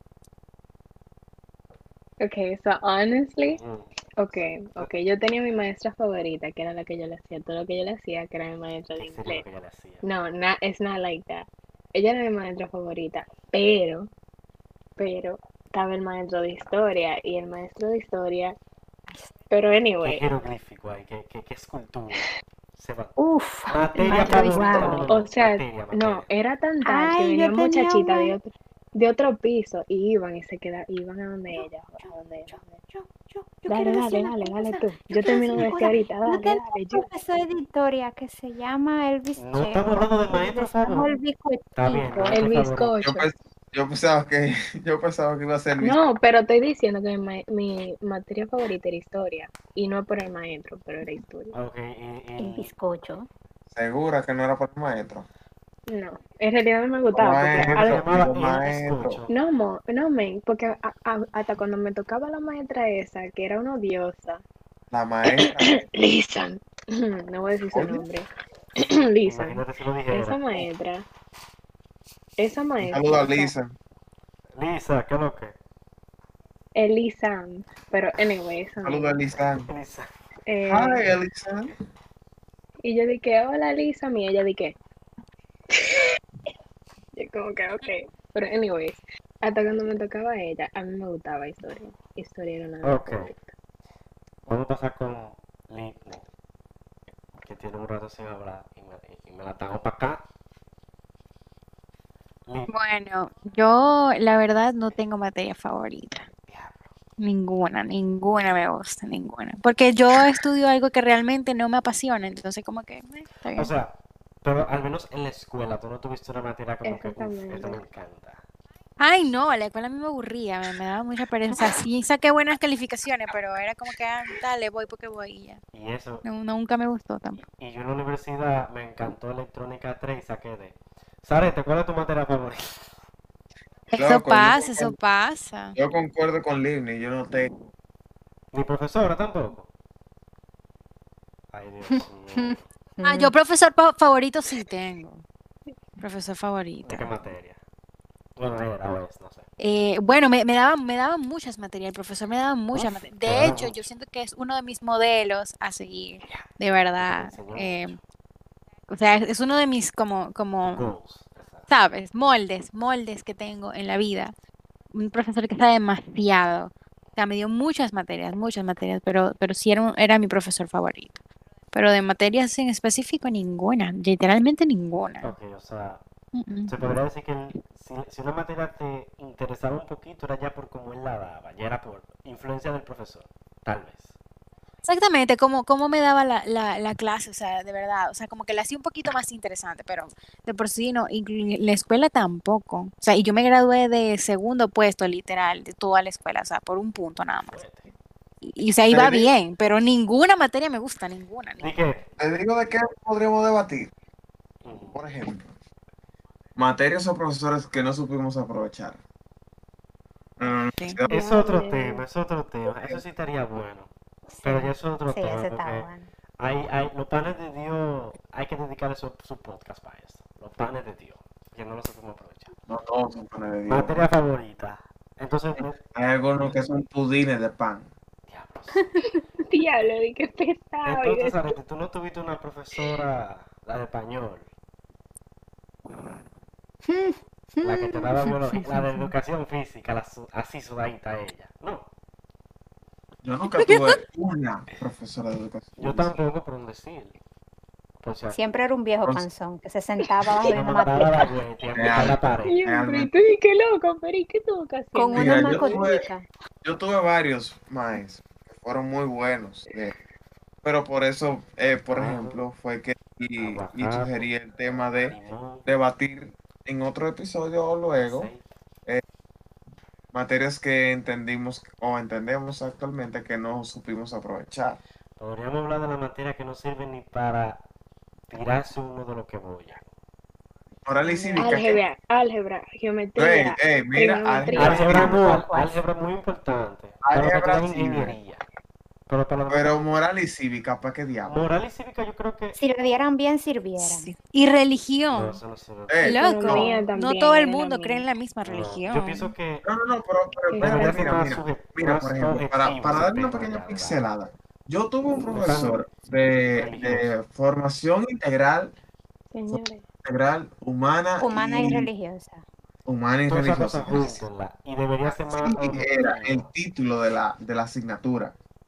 Okay, so honestly, Mm. okay, okay, yo tenía mi maestra favorita, que era la que yo le hacía, todo lo que yo le hacía, que era mi maestra de ¿Qué sería lo inglés. que yo le hacía? No, na- it's not like that. Ella era mi maestra favorita, pero, pero estaba el maestro de historia y el maestro de historia, pero Qué anyway, jeroglífico hay, qué, qué, qué escultura. Se va. Uf. Materia maestro de favorita. historia. no, no, no, Ah, materia, O sea, no, eh, materia. era tan tal que Ay, yo venía tenía muchachita de una- otro, de otro piso y iban y se quedaban, iban a donde ella, a donde ella. a donde ella. Yo, yo, yo Dale, quiero dale, decir una dale, dale cosa. tú. Yo quiero termino decir de una decir ahorita, cosa. dale, No tengo dale, yo. un profesor de historia que se llama Elvis No estamos hablando del maestro, favor. El Está bien. bizcochito. Maestra El favorita. bizcocho. Yo, pens- yo pensaba que yo pensaba que iba a ser Luis. No, pero estoy diciendo que mi, ma- mi materia favorita era historia y no por el maestro, pero era historia. Ah, Ok, y, El y bizcocho. Segura que no era por el maestro. No, en realidad no me gustaba porque se Maestro. al- llamaba el Maestro. bizcocho. no, mo- no, men, porque a- a- hasta cuando me tocaba la maestra esa, que era una odiosa, La maestra. Lisa, no voy a decir su Oye. nombre, Lisa, Imagínate si lo esa dijera. maestra, esa Un maestra, saludo a o sea, Lisa. Lisa, ¿qué es lo que? Elisa, pero anyway, esa Saludo a Lisa. Lisa. Eh, Hi, Lisa. Y yo dije, hola Lisa, y ella dije, yo como que, ok. Pero, anyways, hasta cuando me tocaba a ella, a mí me gustaba historia. Historia era una. Ok. Vamos a pasar con Litney. Que tiene un rato sin hablar y me, y me la trajo para acá. Litney, Bueno, yo la verdad no tengo materia favorita. diablo. Ninguna, ninguna me gusta, ninguna. Porque yo estudio algo que realmente no me apasiona, entonces como que eh, está bien. O sea, pero al menos en la escuela tú no tuviste una materia como que, uff, esto me Exactamente. encanta. Ay, no, la escuela a mí me aburría, me, me daba mucha pereza. Sí, saqué buenas calificaciones, pero era como que, ah, dale, voy porque voy y ya. Y eso, No, nunca me gustó tampoco. y yo en la universidad me encantó electrónica 3 y saqué de. Sarete, ¿cuál es tu materia favorita? Eso Loco, yo pasa, eso concuerdo- pasa. Yo concuerdo con Livni, yo no te. Ni profesora tampoco. Ay, Dios mío. Ah, yo profesor pa- favorito sí tengo. Profesor ¿De favorito. qué materia? Bueno, era o es, no sé. Eh, bueno, me, me daban, me daban muchas materias, el profesor me daba muchas Uf, materias. claro. De hecho, yo siento que es uno de mis modelos a seguir, de verdad. enseñó eh, o sea, es es uno de mis como, como, Goals. exacto. sabes, moldes, moldes que tengo en la vida. Un profesor que está demasiado. O sea, me dio muchas materias, muchas materias, pero, pero sí era, un- era mi profesor favorito. Pero de materias en específico, ninguna, literalmente ninguna. Ok, o sea, Mm, mm. se podría decir que el- si, si una materia te interesaba un poquito era ya por cómo él la daba, ya era por influencia del profesor, tal vez. Exactamente, como, como me daba la, la, la clase, o sea, de verdad, o sea, como que la hacía un poquito más interesante, pero de por sí no, inclu- la escuela tampoco, o sea, y yo me gradué de segundo puesto, literal, de toda la escuela, o sea, por un punto nada más. Fuerte. Y, y, o sea, iba Pero e di- bien, pero ninguna materia me gusta, ninguna, Así ninguna. que, Te digo de qué podríamos debatir. mm, Por ejemplo, materias o profesores que no supimos aprovechar. Mm, Sí. es otro eh, Diablo. tema, es otro tema, eso sí estaría bueno, pero ya es otro Sí, tema, ese está porque bueno. hay, hay, los panes de Dios, hay que dedicarle su, su podcast para esto, los panes de Dios, que no los supimos aprovechar. No todos son panes de Dios. Materia favorita, entonces, no- Hay algunos que son pudines de pan. diablos. Diablo, di que pesado. y Entonces, de- Arete, tú no tuviste una profesora, la de español, Mm. la que te daba biología, la de educación física, la su- así sudadita ella. No, Yo nunca tuve una profesora de educación. yo tampoco, por un decir. Por si acaso. Siempre era un viejo Entonces- panzón que se sentaba abajo Y de me una mandaba la matrícula vuelta y a picar la pared. Y yo, pero ¿y Realmente. tú di que loco, pero ¿y qué tuvo que hacer? con Mira, una yo tuve- matrícula. Yo tuve varios maestros que fueron muy buenos. eh, pero por eso, eh, por ejemplo, fue que y, y Ah. Aguacate. sugerí el tema de Limón, debatir en otro episodio o luego aceite. materias que entendimos o entendemos actualmente que no supimos aprovechar. Podríamos hablar de la materia que no sirve ni para tirarse uno de lo que voy a. Moral y cívica. Álgebra, álgebra, Ey, geometría. eh. ey, mira, trigonometría. Álgebra álgebra, no, pues. álgebra muy importante. Para lo que Álgebra estudian sí. ingeniería. Pero para lo que- pero moral y cívica, ¿para qué diablo? Moral y cívica yo creo que... Si lo dieran bien, sirvieran. Sí. Y No, religión, eso no sirve. Ey, no, loco, Economía no también todo el era lo mundo cree en la misma No, religión. Yo pienso que no, no, pero, pero Sí, espérate, debería ser mira, más mira. subje- Mira, más por ejemplo, para, objetivo para ese darle una tema, la pequeña verdad. pixelada, yo tuve un profesor de, de formación integral, Señores, integral humana, Humana y y, religiosa. humana y Todas esas cosas religiosa. júntenla, Y debería ser más Así era el objetivo. título de la, de la asignatura.